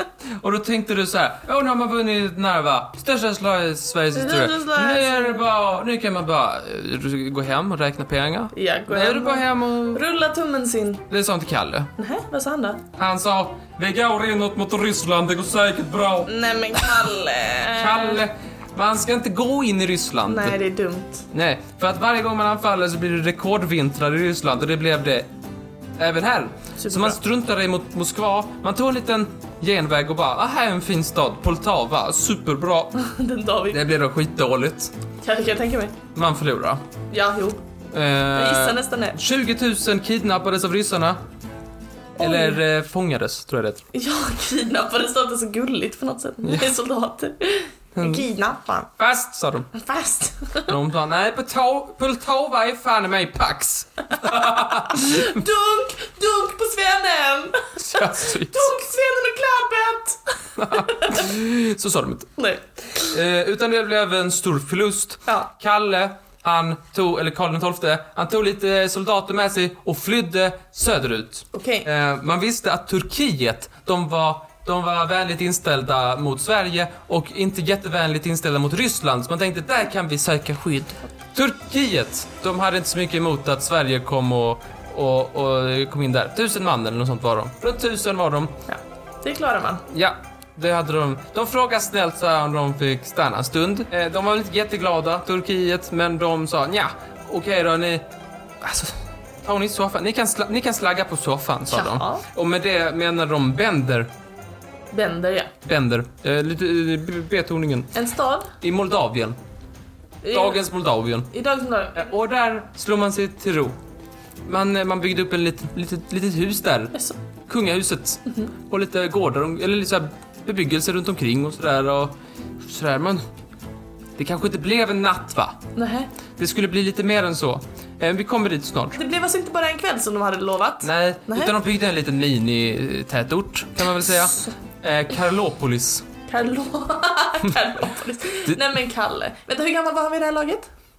Och då tänkte du så här, åh nu har man vunnit Narva, största slaget i Sveriges historia. Största Nu slaget. är det bara, nu kan man bara eh, gå hem och räkna pengar. Ja, gå Nu är hem det bara och- hem och... Rulla tummen sin. Det sa inte Kalle. Nej, vad sa han då? Han sa, vi går inåt mot Ryssland, det går säkert bra. Nej men Kalle. Kalle, man ska inte gå in i Ryssland. Nej, det är dumt. Nej, för att varje gång man anfaller så blir det rekordvintrar i Ryssland och det blev det även här. Så man struntade i mot Moskva, man tog en liten genväg och bara, ah här är en fin stad, Poltava, superbra. Den David. Det blev då skitdåligt. Kan, kan jag tänka mig? Man förlorar. Ja, jo. Eh, Jag gissar nästan det. 20 000 kidnappades av ryssarna. Eller eh, fångades, tror jag det heter. Jag kidnappades, det är inte så gulligt på något sätt. Det är soldater. Mm. Jag kidnappar. Fast, sa de. Fast. De sa nej, Polta- Poltava är fan i mig Pax. Dunk! Dunk på svennen! Så jag syns. Dunk svennen och klabbet! Så sa de inte. Nej. Eh, utan det blev en stor förlust. Ja. Kalle, han tog, eller Karl XII, han tog lite soldater med sig och flydde söderut. Okej. Eh, man visste att Turkiet, de var, de var vänligt inställda mot Sverige och inte jättevänligt inställda mot Ryssland. Så man tänkte, där kan vi söka skydd. Turkiet, de hade inte så mycket emot att Sverige kom och, och, och kom in där. Tusen man eller något sånt var de. Runt tusen var de. Ja. Det klarar man. Ja, det hade de. De frågade snällt så här om de fick stanna en stund. Eh, De var väl inte jätteglada, Turkiet, men de sa nja, okej då, ni... Alltså, tar ni soffan? Ni kan, sla, ni kan slagga på soffan, sa Jaha. de. Och med det menar de bänder. Bender ja. Bänder. Eh, lite eh, b- betoningen. En stad. I Moldavien. I- Dagens Moldavien. I dagens dag. Eh, Och där slår man sig till ro. Man, eh, man byggde upp ett litet, litet, litet hus där. Jaså. Kungahuset. Och lite gårdar, om- eller lite så här bebyggelse runt omkring och sådär. Och sådär. Men det kanske inte blev en natt va? Nähä. Det skulle bli lite mer än så. Eh, vi kommer dit snart. Det blev alltså inte bara en kväll som de hade lovat? Nej, Nej. utan de byggde en liten minitätort kan man väl säga. Eh, Karlopolis. Karlo... Karlopolis. Nej men Kalle. Vänta, hur gammal var han vid det här laget?